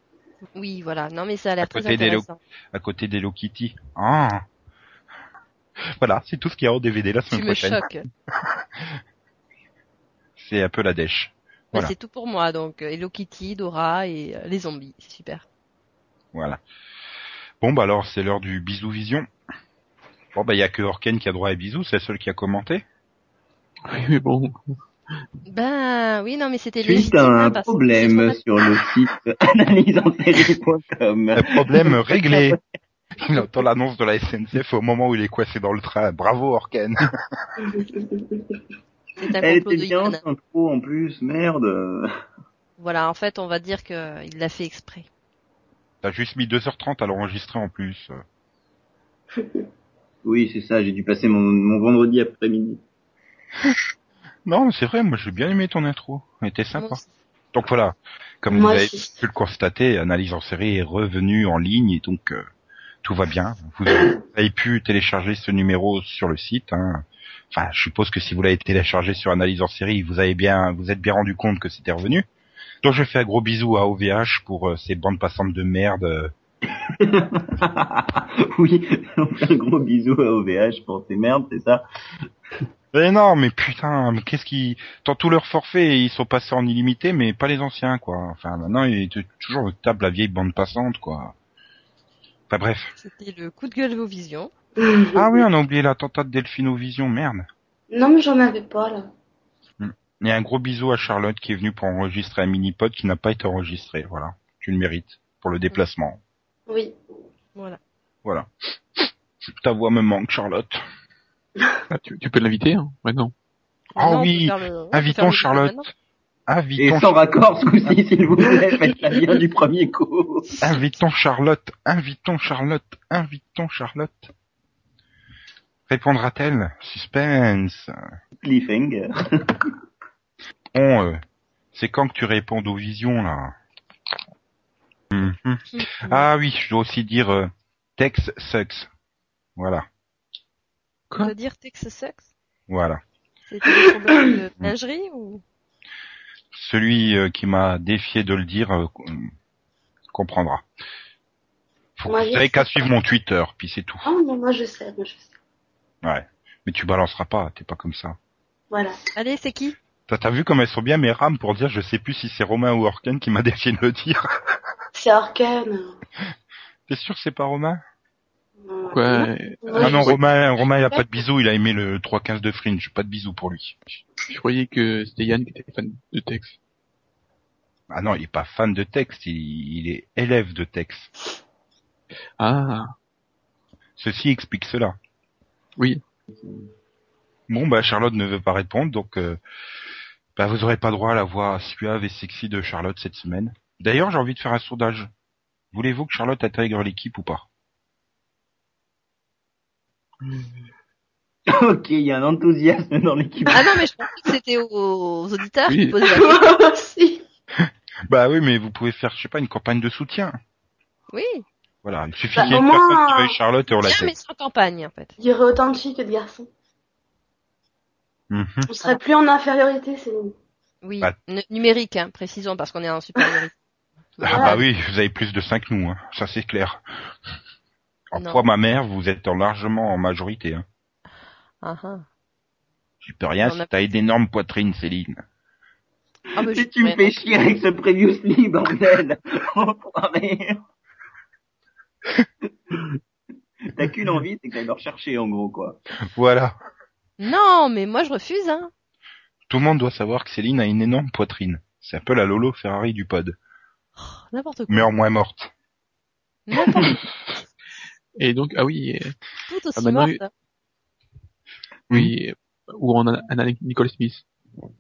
Oui, voilà. Non, mais ça a À l'air très côté des intéressant. à côté d'Hello Kitty. Ah. Voilà, c'est tout ce qu'il y a en DVD la Tu semaine me Bah, prochaine. choques. C'est un peu la dèche. Bah, Voilà. c'est tout pour moi. Donc, euh, Hello Kitty, Dora et euh, les zombies. C'est super. Voilà. Bon bah alors c'est l'heure du bisou vision. Bon bah il y a que Orken qui a droit à bisous, c'est le seul qui a commenté. Oui, mais bon. Ben oui, non, mais c'était Suite légitime. à hein, un parce que- problème sur le site analyseensérie.com. Un problème réglé. Il entend l'annonce de la SNCF au moment où il est coincé dans le train. Bravo Orken. C'est un Elle complot était de bien Yann. sans trop en plus, merde. Voilà, en fait, on va dire que il l'a fait exprès. T'as juste mis 2h30 à l'enregistrer en plus. Oui, c'est ça, j'ai dû passer mon, mon vendredi après-midi. Non, mais c'est vrai, moi j'ai bien aimé ton intro. Elle était sympa. Bon, Donc voilà, comme Moi vous avez aussi. pu le constater, Analyse en série est revenue en ligne et donc euh, tout va bien. Vous avez pu télécharger ce numéro sur le site. hein. Enfin, je suppose que si vous l'avez téléchargé sur Analyse en série, vous avez bien, vous êtes bien rendu compte que c'était revenu. Donc je fais un gros bisou à OVH pour euh, ces bandes passantes de merde. euh, oui, on fait un gros bisou à OVH pour ces merdes, c'est ça Mais non, mais putain, mais qu'est-ce qui... Dans tous leurs forfaits, ils sont passés en illimité, mais pas les anciens, quoi. Enfin, maintenant, ils te- toujours ils tapent la vieille bande passante, quoi. Enfin, bref. C'était le coup de gueule aux visions. Hmm. Ah oui, on a oublié l'attentat de Delphino Vision, merde. Non, mais j'en avais pas, là. Et un gros bisou à Charlotte qui est venue pour enregistrer un mini-pod qui n'a pas été enregistré, voilà. Tu le mérites, pour le déplacement. Oui. Voilà. Voilà. Ta voix me manque, Charlotte. Ah, tu, tu peux l'inviter hein maintenant. Ah Maintenant, on peut oui, faire le- on peut invitons faire le- Ah, Charlotte. maintenant. Et Invitons, sans raccord ce coup-ci, s'il vous plaît, faites la bien du premier coup. invitons Charlotte, invitons Charlotte, invitons Charlotte. Répondra-t-elle Suspense. Cliffhanger. Bon, euh, c'est quand que tu réponds aux visions, là Mhm. Ah oui, je dois aussi dire euh, Tex sucks. Voilà, On peut dire Texas Sex voilà. C'était le problème de lingerie ou celui euh, qui m'a défié de le dire euh, com- comprendra. Faut Moi, vous je savez sais qu'à pas. suivre mon Twitter, puis c'est tout. Ah, non, moi, je sais, moi, je sais. Ouais. Mais tu balanceras pas, t'es pas comme ça. Voilà. Allez, c'est qui T'as t'as vu comme elles sont bien mes rames pour dire je sais plus si c'est Romain ou Orken qui m'a défié de le dire. C'est Orken. hein. T'es sûr que c'est pas Romain Euh, Quoi non. euh, Ouais, Ah non, je, Romain, Romain il a pas de bisous, il a aimé le 3.15 de Fringe, pas de bisous pour lui. je croyais que c'était Yann qui était fan de Tex. Ah non, il est pas fan de texte, il, il est élève de texte. Ah, Ceci explique cela. oui. Bon, bah Charlotte ne veut pas répondre, donc euh, bah, vous aurez pas droit à la voix suave et sexy de Charlotte cette semaine. D'ailleurs, j'ai envie de faire un sondage. Voulez-vous que Charlotte intègre l'équipe ou pas ok, il y a un enthousiasme dans l'équipe. Ah non, mais je pensais que c'était aux, aux auditeurs qui Oui. posaient la question. si. Bah oui, mais vous pouvez faire, je sais pas, une campagne de soutien. Oui, Voilà, il suffit Bah, qu'il y ait au une moins- personne qui veuille Charlotte et on la bien, mais fait. sans campagne, en fait. Il y aurait autant de filles que de garçons. Mhm. On serait plus en infériorité, c'est Oui, Bah. nu- numérique, hein, précisons, parce qu'on est en supériorité. Ah bah oui, vous avez plus de 5 nous, hein. ça c'est clair. En Non. proie ma mère, vous êtes en largement en majorité. Hein. Ah, ah. J'y peux rien On si a- t'as d'énormes poitrines, Céline. Ah, bah, je- Si tu me fais chier avec ce previously, bordel. Enfoiré. t'as qu'une envie, c'est que t'ailles le rechercher, en gros, quoi. Voilà. Non, mais moi je refuse, hein. Tout le monde doit savoir que Céline a une énorme poitrine. C'est un peu la Lolo Ferrari du pod. Oh, N'importe quoi. Mais en moins morte. N'importe Et donc, ah oui, et- tout aussi Ah, bah, maintenant, morte. oui, et- ou en un un avec Nicole Smith.